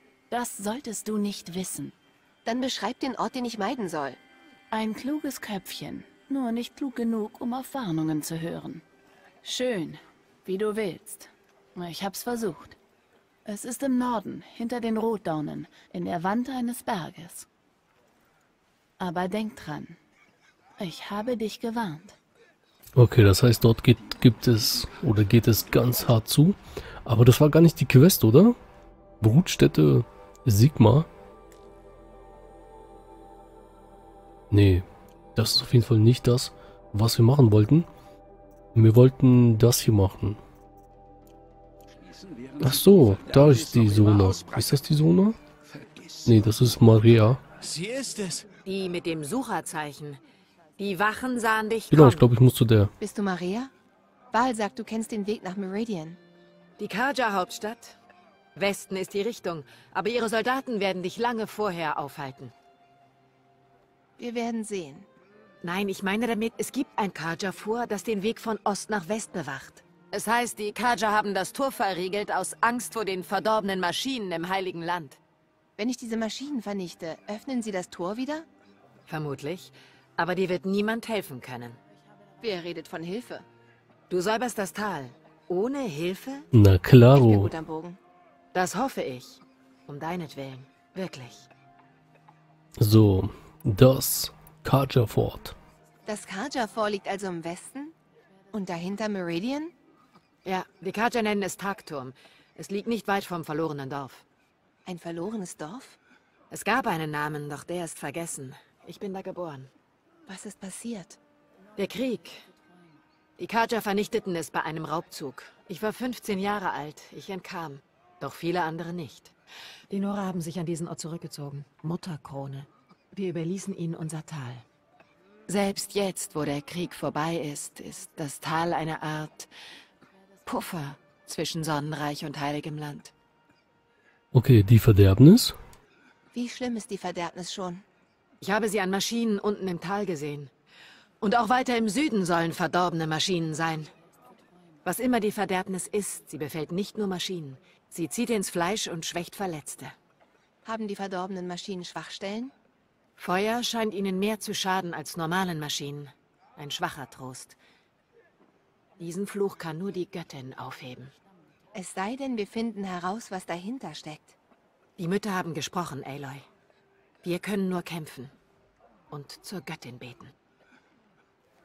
Das solltest du nicht wissen. Dann beschreib den Ort, den ich meiden soll. Ein kluges Köpfchen, nur nicht klug genug, um auf Warnungen zu hören. Schön, wie du willst. Ich hab's versucht. Es ist im Norden, hinter den Rotdornen, in der Wand eines Berges. Aber denk dran, ich habe dich gewarnt. Okay, das heißt, dort geht, gibt es oder geht es ganz hart zu. Aber das war gar nicht die Quest, oder? Brutstätte Sigma. Nee, das ist auf jeden Fall nicht das, was wir machen wollten. Wir wollten das hier machen. Ach so, da ist die Sona. Ist das die Sona? Nee, das ist Maria. sie ist es. Die mit dem Sucherzeichen. Die Wachen sahen dich Genau, ich kommen. glaube, ich muss zu der. Bist du Maria? Val sagt, du kennst den Weg nach Meridian. Die Karja-Hauptstadt? Westen ist die Richtung, aber ihre Soldaten werden dich lange vorher aufhalten. Wir werden sehen. Nein, ich meine damit, es gibt ein Karja vor, das den Weg von Ost nach West bewacht. Es heißt, die Karja haben das Tor verriegelt aus Angst vor den verdorbenen Maschinen im Heiligen Land. Wenn ich diese Maschinen vernichte, öffnen sie das Tor wieder? Vermutlich. Aber dir wird niemand helfen können. Wer redet von Hilfe? Du säuberst das Tal. Ohne Hilfe? Na bin klaro. Das hoffe ich. Um deinetwillen. Wirklich. So, das Kaja Fort. Das Karja liegt also im Westen? Und dahinter Meridian? Ja, die Karja nennen es Tagturm. Es liegt nicht weit vom verlorenen Dorf. Ein verlorenes Dorf? Es gab einen Namen, doch der ist vergessen. Ich bin da geboren. Was ist passiert? Der Krieg. Die Karja vernichteten es bei einem Raubzug. Ich war 15 Jahre alt. Ich entkam. Doch viele andere nicht. Die Nora haben sich an diesen Ort zurückgezogen. Mutterkrone. Wir überließen ihnen unser Tal. Selbst jetzt, wo der Krieg vorbei ist, ist das Tal eine Art Puffer zwischen Sonnenreich und heiligem Land. Okay, die Verderbnis. Wie schlimm ist die Verderbnis schon? Ich habe sie an Maschinen unten im Tal gesehen. Und auch weiter im Süden sollen verdorbene Maschinen sein. Was immer die Verderbnis ist, sie befällt nicht nur Maschinen. Sie zieht ins Fleisch und schwächt Verletzte. Haben die verdorbenen Maschinen Schwachstellen? Feuer scheint ihnen mehr zu schaden als normalen Maschinen. Ein schwacher Trost. Diesen Fluch kann nur die Göttin aufheben. Es sei denn, wir finden heraus, was dahinter steckt. Die Mütter haben gesprochen, Aloy. Wir können nur kämpfen und zur Göttin beten.